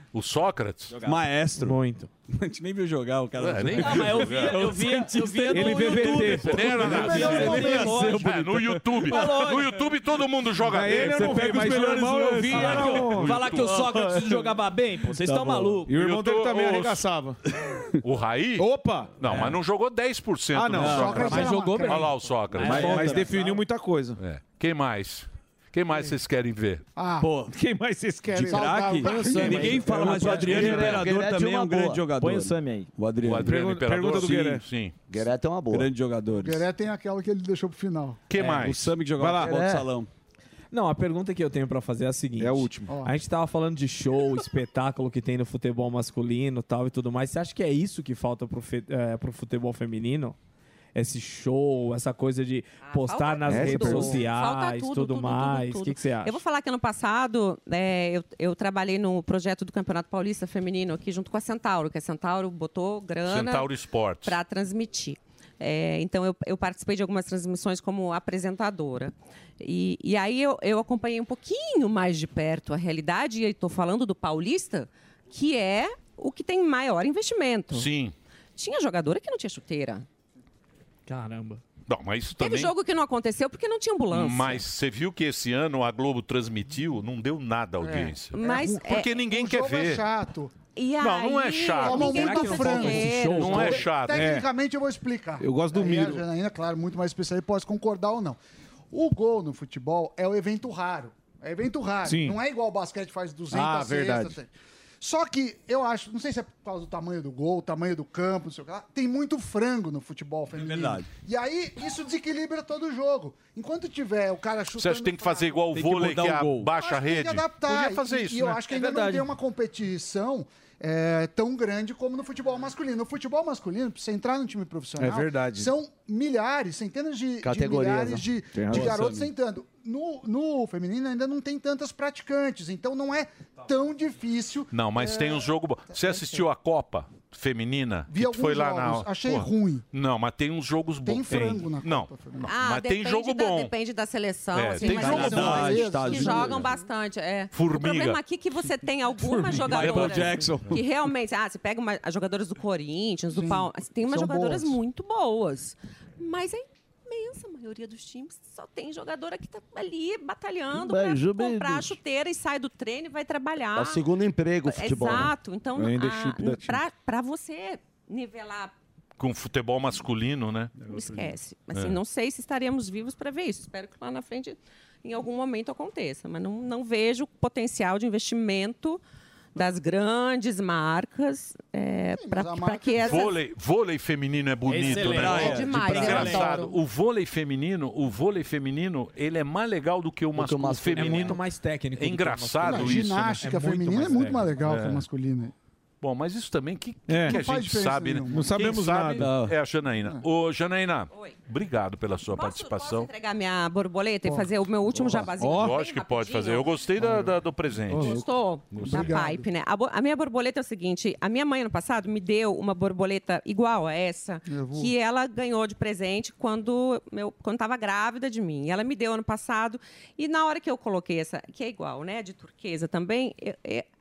O Sócrates? Maestro. Muito. A gente nem viu jogar o cara. É, nem Ah, viu mas jogar. Ele vê VT. Você nem era nada. Ele vê VT. É, no YouTube. Mas lógico. No YouTube todo mundo joga Mas ele bem. eu não Você vi, pega os mas melhores irmão, eu lances. vi, Falar era que, um- eu, falar que o Sócrates não jogava bem, pô. Vocês Tá estão bom. malucos. E o irmão dele Eu tô- também ô, arregaçava. É. O Raí? Opa! Não, mas não jogou 10% Ah, não, no o Sócrates. é Sócrates era uma Olha crença. lá o Sócrates. Mas- mas definiu muita coisa. É. Quem mais? Quem mais vocês querem ver? Ah, Pô, quem mais vocês querem? De craque? Põe o Sami Ninguém aí. fala, mas o Põe o Adriano Guerreiro. Imperador Guerreiro é também de é uma um grande boa. jogador. Põe o Sami aí. O Adriano. O Adriano Pergunta- Imperador, pergunta do sim, Guerreiro. sim. Guerreiro é uma boa. Grande jogador. O Gueré tem aquela que ele deixou pro final. É, O Sami que jogava futebol de É. salão. Não, a pergunta que eu tenho pra fazer é a seguinte. É a última. A gente tava falando de show, espetáculo que tem no futebol masculino tal e tudo mais. Você acha que é isso que falta pro, fe- eh, pro futebol feminino? Esse show, essa coisa de postar Ah, falta nas tudo. redes Falta sociais, tudo, tudo, tudo, mais. O tudo. que, que você acha? Eu vou falar que ano passado é, eu, eu trabalhei no projeto do Campeonato Paulista Feminino aqui junto com a Centauro, que a Centauro botou grana Centauro Esportes. para transmitir. É, então eu, eu participei de algumas transmissões como apresentadora. E, e aí eu, eu acompanhei um pouquinho mais de perto a realidade, e estou falando do Paulista, que é o que tem maior investimento. Sim. Tinha jogadora que não tinha chuteira. Caramba. Não, mas isso Teve também... jogo que não aconteceu porque não tinha ambulância. Mas você viu que esse ano a Globo transmitiu, não deu nada à audiência. Mas é- Porque ninguém quer jogo é ver. chato. um E Não, não é aí, chato. Tomam ninguém muito gosta frango. de ver. Não é chato. Então, Tecnicamente eu vou explicar. Eu gosto do Aí Miro. A Janaína, claro, muito mais especialista, pode concordar ou não. O gol no futebol é o evento raro. É evento raro. Sim. Não é igual o basquete faz 200 Ah, cestas, verdade. tem. Só que eu acho, não sei se é por causa do tamanho do gol, tamanho do campo, não sei o que lá, tem muito frango no futebol feminino. verdade. E aí isso desequilibra todo o jogo. Enquanto tiver o cara chutando Você acha que tem que fazer igual o Tem que vôlei, que, mudar o gol. abaixa a tem rede? que adaptar. Podia fazer e, isso, E eu né? acho que É ainda não verdade. tem uma competição é, tão grande como no futebol masculino. No futebol masculino, pra você entrar no time profissional, É verdade. são milhares, centenas de, de Categorias, né? milhares de, Tem de razão, garotos Sammy. tentando. No, no feminino ainda não tem tantas praticantes, então não é tão difícil. Não, mas é, tem um jogo bom. Você é. assistiu a Copa feminina? Vi Que alguns foi lá jogos, na... achei ruim. Não, mas tem uns jogos bons. Tem frango na Não, não, mas tem Ah, depende jogo da- bom. Depende da seleção. É, assim, tem mas jogo seleções bom. que Estados Unidos. jogam bastante. É. O Formiga. problema aqui é que você tem algumas Formiga. jogadoras Michael Jackson. que realmente... Ah, você pega uma, as jogadoras do Corinthians, do Palmeiras. assim, Tem umas São jogadoras boas. muito boas. Mas a imensa maioria dos times só tem jogadora que tá ali batalhando Bem, para Juventus. comprar a chuteira e sai do treino e vai trabalhar. É o segundo emprego, o futebol, né? Exato. Então, É leadership da para você nivelar Com futebol masculino, né? Esquece. Assim, É. Não sei se estaremos vivos para ver isso. Espero que lá na frente, em algum momento, aconteça. Mas não, não vejo potencial de investimento das grandes marcas é, para que essas... Vôlei, vôlei feminino é bonito, Excelente. né? É demais, eu Engraçado. adoro. O vôlei feminino, o vôlei feminino, ele é mais legal do que o masculino. O feminino É muito mais técnico. É engraçado Não, isso. né? ginástica feminina é muito mais legal que a masculina. Bom, mas isso também que, que É. Não a faz gente diferença sabe, né? nenhuma. Quem Não sabemos sabe nada. É a Janaína. Ô, Janaína, obrigado pela sua participação. Entregar minha borboleta e fazer o meu último jabazinho. Ó, bem Lógico que pode rapidinho. fazer. Eu gostei da- da- do presente. Gostou? Gostei. Da pipe, né? A, bo- a minha borboleta é o seguinte: a minha mãe, ano passado, me deu uma borboleta igual a essa, Eu vou- que é- ela ganhou de presente quando eu quando estava grávida de mim. Ela me deu ano passado, e na hora que eu coloquei essa, que é igual, né? De turquesa também, é- é